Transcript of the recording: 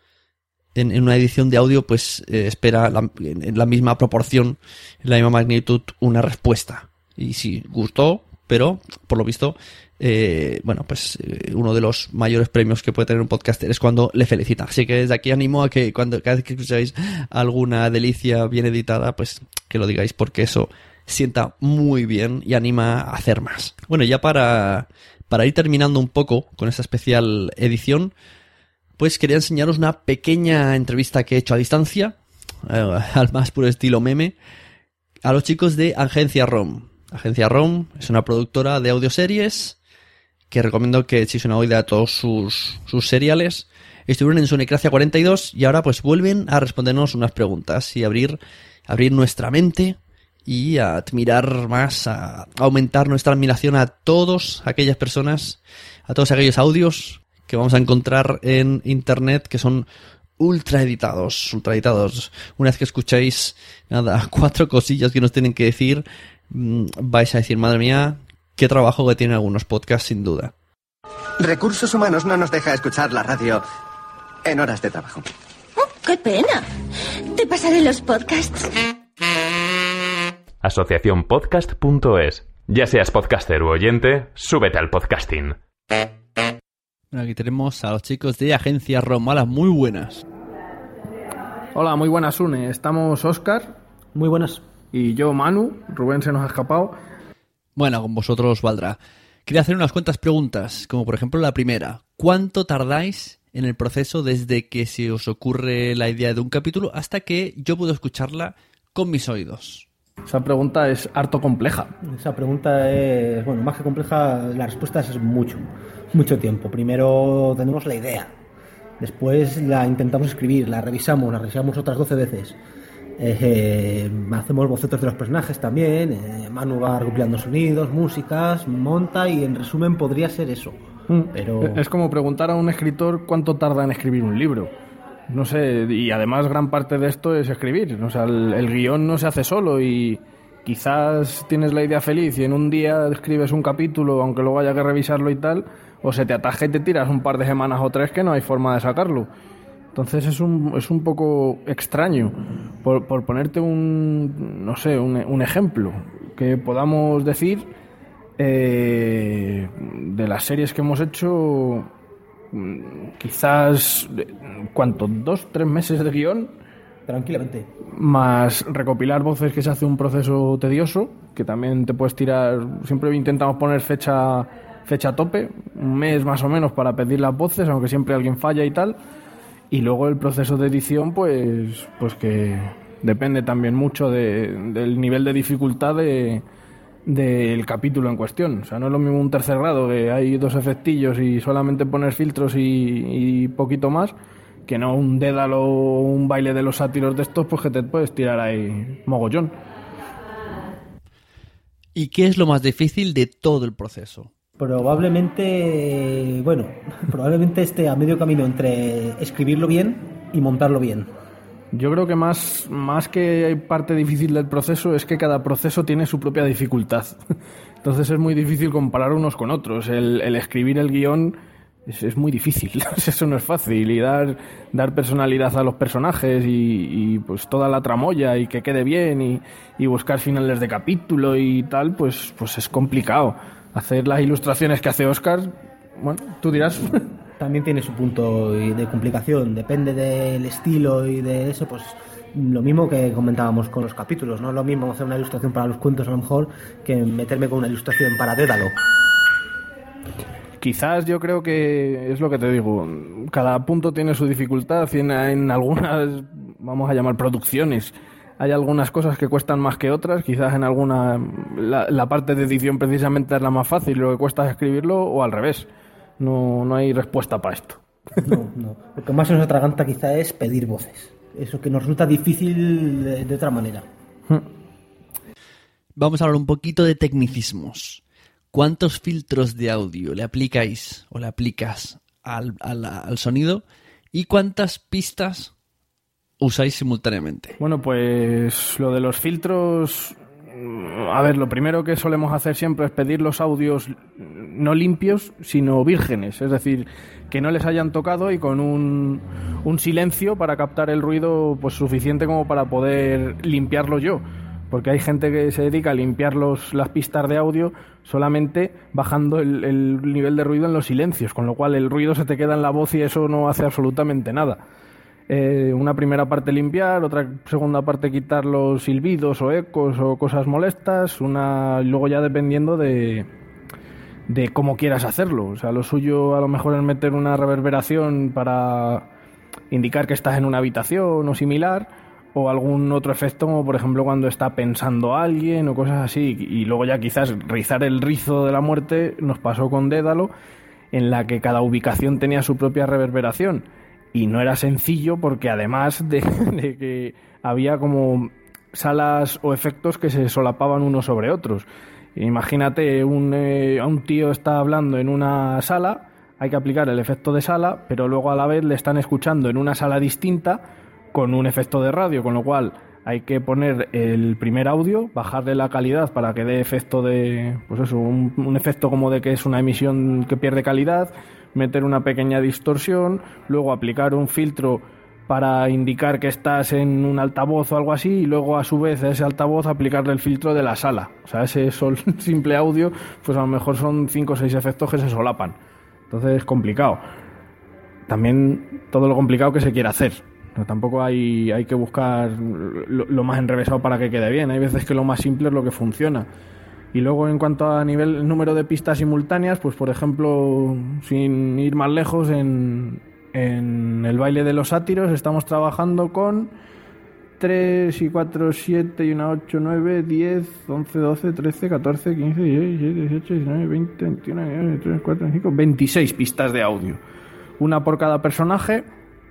en, en, una edición de audio, pues eh, espera la, en la misma proporción, en la misma magnitud, una respuesta. Y sí, gustó, pero por lo visto eh, bueno, pues eh, uno de los mayores premios que puede tener un podcaster es cuando le felicita. Así que desde aquí animo a que cuando cada vez que escucháis alguna delicia bien editada, pues que lo digáis porque eso sienta muy bien y anima a hacer más. Bueno, ya para, para ir terminando un poco con esta especial edición, pues quería enseñaros una pequeña entrevista que he hecho a distancia, eh, al más puro estilo meme, a los chicos de Agencia ROM. Agencia ROM es una productora de audioseries que recomiendo que una oída a todos sus, sus seriales. Estuvieron en Sunecracia 42 y ahora pues vuelven a respondernos unas preguntas y abrir, abrir nuestra mente y a admirar más, a aumentar nuestra admiración a todas aquellas personas, a todos aquellos audios que vamos a encontrar en internet que son ultra editados, ultra editados. Una vez que escucháis, nada, cuatro cosillas que nos tienen que decir, vais a decir, madre mía, qué trabajo que tienen algunos podcasts sin duda. Recursos Humanos no nos deja escuchar la radio en horas de trabajo. Oh, ¡Qué pena! Te pasaré los podcasts. Asociaciónpodcast.es. Ya seas podcaster u oyente, súbete al podcasting. Bueno, aquí tenemos a los chicos de Agencia ROM. Hola, muy buenas. Hola, muy buenas, Une. Estamos Oscar. Muy buenas. Y yo, Manu. Rubén se nos ha escapado. Bueno, con vosotros valdrá. Quería hacer unas cuantas preguntas, como por ejemplo la primera. ¿Cuánto tardáis en el proceso desde que se os ocurre la idea de un capítulo hasta que yo puedo escucharla con mis oídos? Esa pregunta es harto compleja. Esa pregunta es, bueno, más que compleja, la respuesta es mucho, mucho tiempo. Primero tenemos la idea, después la intentamos escribir, la revisamos, la revisamos otras 12 veces. Eh, hacemos bocetos de los personajes también, eh, Manu va recopilando sonidos, músicas, monta y en resumen podría ser eso. Pero... Es como preguntar a un escritor cuánto tarda en escribir un libro. No sé, y además gran parte de esto es escribir. O sea, el, el, guion no se hace solo y quizás tienes la idea feliz y en un día escribes un capítulo, aunque luego haya que revisarlo y tal, o se te ataja y te tiras un par de semanas o tres que no hay forma de sacarlo. Entonces es un, es un poco extraño. Por, por ponerte un, no sé, un, un, ejemplo que podamos decir eh, de las series que hemos hecho, mm, quizás, ¿cuánto? ¿Dos, tres meses de guion? Tranquilamente. Más recopilar voces que se hace un proceso tedioso, que también te puedes tirar, siempre intentamos poner fecha, fecha tope, un mes más o menos para pedir las voces, aunque siempre alguien falla y tal. Y luego el proceso de edición, pues, pues que depende también mucho de- del nivel de dificultad de, del capítulo en cuestión. O sea, no es lo mismo un tercer grado que hay dos efectillos y solamente poner filtros y, y poquito más, que no un dédalo o un baile de los sátiros de estos, pues que te puedes tirar ahí mogollón. ¿Y qué es lo más difícil de todo el proceso? Probablemente, bueno, probablemente esté a medio camino entre escribirlo bien y montarlo bien. Yo creo que más, más que parte difícil del proceso es que cada proceso tiene su propia dificultad. Entonces es muy difícil comparar unos con otros. El, el escribir el guion es, es muy difícil. Eso no es fácil. Y dar, dar personalidad a los personajes y, pues toda la tramoya y que quede bien y, y buscar finales de capítulo y tal, pues, pues es complicado. Hacer las ilustraciones que hace Oscar, bueno, tú dirás. También tiene su punto de complicación, depende del estilo y de eso, pues lo mismo que comentábamos con los capítulos, no lo mismo hacer una ilustración para los cuentos a lo mejor que meterme con una ilustración para Dédalo. Quizás yo creo que es lo que te digo, cada punto tiene su dificultad en, en algunas, vamos a llamar producciones, hay algunas cosas que cuestan más que otras, quizás en alguna la, la, parte de edición precisamente es la más fácil, lo que cuesta es escribirlo o al revés. No, no hay respuesta para esto. No, no. Lo que más se nos atraganta quizá es pedir voces. Eso que nos resulta difícil de, de otra manera. Vamos a hablar un poquito de tecnicismos. ¿Cuántos filtros de audio le aplicáis o le aplicas al, al, al sonido? ¿Y cuántas pistas usáis simultáneamente? Bueno, pues lo de los filtros a ver, lo primero que solemos hacer siempre es pedir los audios no limpios, sino vírgenes, es decir, que no les hayan tocado y con un, un silencio para captar el ruido pues suficiente como para poder limpiarlo yo. Porque hay gente que se dedica a limpiar los, las pistas de audio solamente bajando el, el nivel de ruido en los silencios, con lo cual el ruido se te queda en la voz y eso no hace absolutamente nada. Eh, una primera parte limpiar, otra segunda parte quitar los silbidos o ecos o cosas molestas, una luego ya dependiendo de, de cómo quieras hacerlo. O sea, lo suyo a lo mejor es meter una reverberación para indicar que estás en una habitación o similar, o algún otro efecto, como por ejemplo cuando está pensando alguien o cosas así, y luego ya quizás rizar el rizo de la muerte nos pasó con Dédalo, en la que cada ubicación tenía su propia reverberación y no era sencillo porque además de, de, que había como salas o efectos que se solapaban unos sobre otros. Imagínate, un, eh, un tío está hablando en una sala, hay que aplicar el efecto de sala, pero luego a la vez le están escuchando en una sala distinta con un efecto de radio, con lo cual hay que poner el primer audio, bajarle la calidad para que dé efecto de, pues eso, un efecto como de que es una emisión que pierde calidad, meter una pequeña distorsión, luego aplicar un filtro para indicar que estás en un altavoz o algo así y luego a su vez a ese altavoz aplicarle el filtro de la sala. O sea, ese sol, simple audio, pues a lo mejor son 5 o 6 efectos que se solapan. Entonces es complicado. También todo lo complicado que se quiere hacer. Tampoco hay, hay que buscar lo, más enrevesado para que quede bien. Hay veces que lo más simple es lo que funciona. Y luego en cuanto a nivel número de pistas simultáneas, pues por ejemplo, sin ir más lejos, en, en el baile de los sátiros estamos trabajando con 3 y 4, 7 y una 8, 9, 10, 11, 12, 13, 14, 15, 16, 17, 18, 19, 20, 21, 22, 4, 5, 26 pistas de audio. Una por cada personaje,